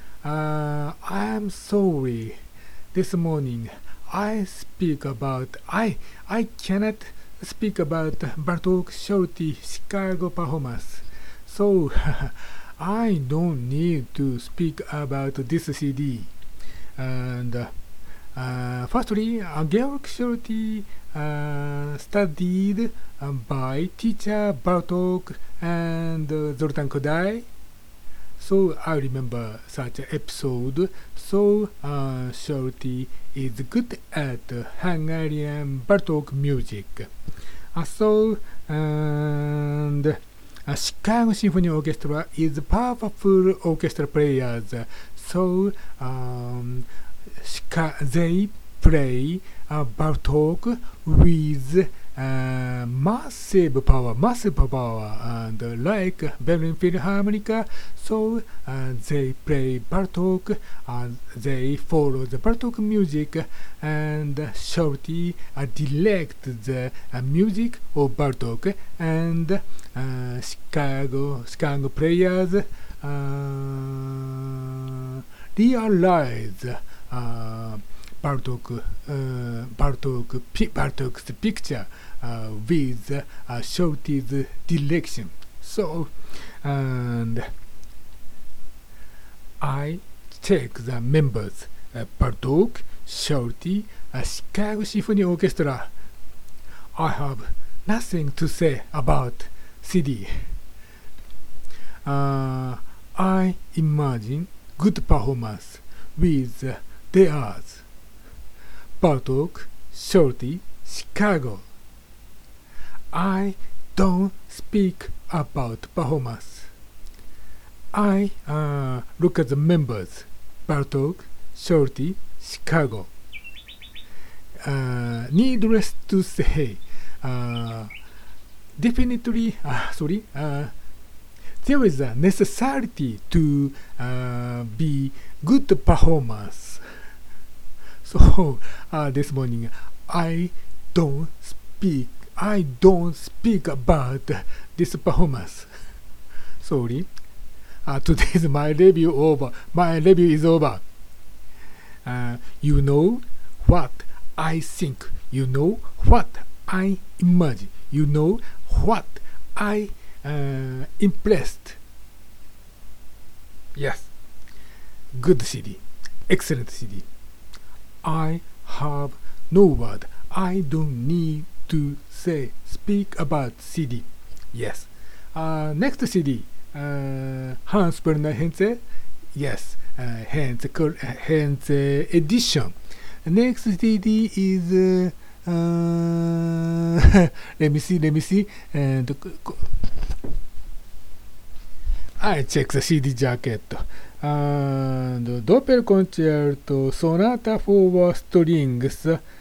Uh, I'm sorry, this morning I speak about, I, I cannot speak about Bartok Solti Chicago performance. So I don't need to speak about this CD. And uh, firstly, uh, Georg Solti uh, studied by teacher Bartok and uh, Zoltan Kodály. So I remember such episode. So uh, is good at Hungarian Bartok music. Uh, so and uh, Chicago Symphony Orchestra is powerful orchestra players. So um, they play uh, Bartok with uh, massive power, massive power, and like Berlin Philharmonica, so uh, they play Bartok, and they follow the Bartok music, and Solti uh, direct the uh, music of Bartok, and uh, Chicago, Chicago players uh, realize uh, Bartok, uh, Bartok, Bartok's picture uh, with uh, Solti's direction. So, and I check the members uh, Bartok, Solti, uh, Chicago Symphony Orchestra. I have nothing to say about CD. Uh, I imagine good performance with uh, theirs. Bartok, Solti, Chicago. I don't speak about performance. I uh, look at the members Bartok, Solti, Chicago. Uh, needless to say, uh, definitely, uh, sorry, uh, there is a necessity to uh, be good performance. So this morning I don't speak. I don't speak about this performance. Sorry. Uh, today's my review over. My review is over. Uh, you know what I think. You know what I imagine. You know what I uh, impressed. Yes. Good CD. Excellent CD. I have no word. I don't need to say, speak about CD. Yes. Uh, next CD. Uh, Hans Werner Henze. Yes. Uh, Henze, Henze edition. Next CD is. Uh, uh, let me see, let me see. And I check the CD jacket. And Doppel Concerto Sonata for Strings,